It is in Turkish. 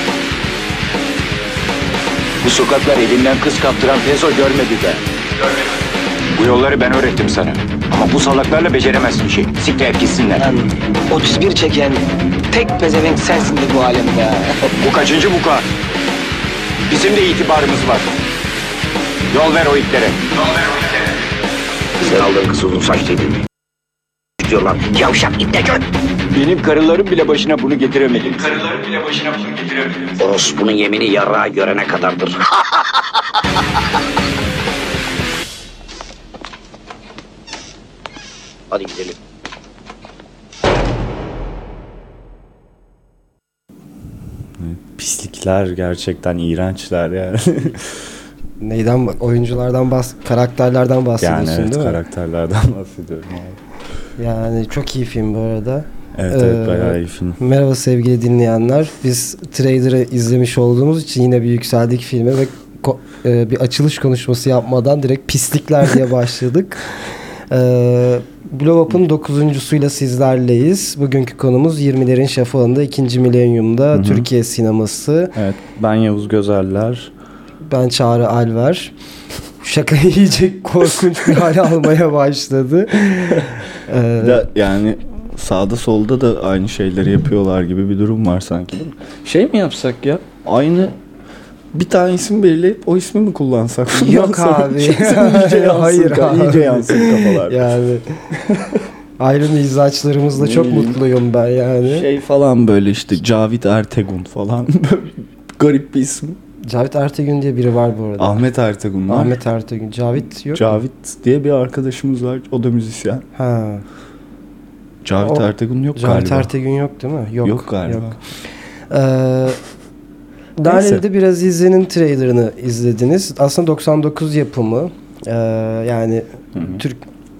Bu sokaklar elinden kız kaptıran Fezo görmedi de. Bu yolları ben öğrettim sana. Ama bu salaklarla beceremezsin işi. Siktir et gitsinler. Lan 31 çeken tek pezevenk sensindir bu alemde. Bu kaçıncı buka? Bizim de itibarımız var. Yol ver o itlere. Sen aldığın kız uzun saçlıydın. Diyorlar yavşak itle gör. Benim karılarım bile başına bunu getiremedi. Karılarım bile başına bunu getiremedi. Orospunun yemini yarrağı görene kadardır. Hadi gidelim. Pislikler gerçekten iğrençler yani. Neyden oyunculardan bahs karakterlerden bahsediyorsun yani evet değil mi? karakterlerden bahsediyorum abi. Yani çok iyi film bu arada. Evet evet Ee, bayağı iyi film. Merhaba sevgili dinleyenler. Biz trailer'ı izlemiş olduğumuz için yine bir yükseldik filme ve e, bir açılış konuşması yapmadan direkt pislikler diye başladık. Ee, Blow Up'ın dokuzuncusuyla sizlerleyiz. Bugünkü konumuz 20'lerin şafağında 2. milenyumda Türkiye sineması. Evet ben Yavuz Gözeller. Ben Çağrı Alver. Şaka iyice korkunç bir hale almaya başladı. Ee, Da, yani sağda solda da aynı şeyleri yapıyorlar gibi bir durum var sanki değil mi? Şey mi yapsak ya? Aynı bir tane isim belirleyip o ismi mi kullansak? Yok abi. şey, iyice yansın, Hayır abi. iyice yansın kafalar. yani ayrı mizaçlarımızla çok mutluyum ben yani. Şey falan böyle işte Cavit Ertegun falan garip bir isim. Cavit Ertegün diye biri var bu arada. Ahmet Ertegun var. Ahmet Ertegün. Cavit yok. Cavit diye bir arkadaşımız var. O da müzisyen. ha. Cavit O- Ertegun yok Cavit galiba. Ertegün yok değil mi? Yok. Yok, galiba. Yok. Ee, Dairede biraz izlenin trailerını izlediniz. Aslında 99 yapımı. Ee, yani Hı hı. Türk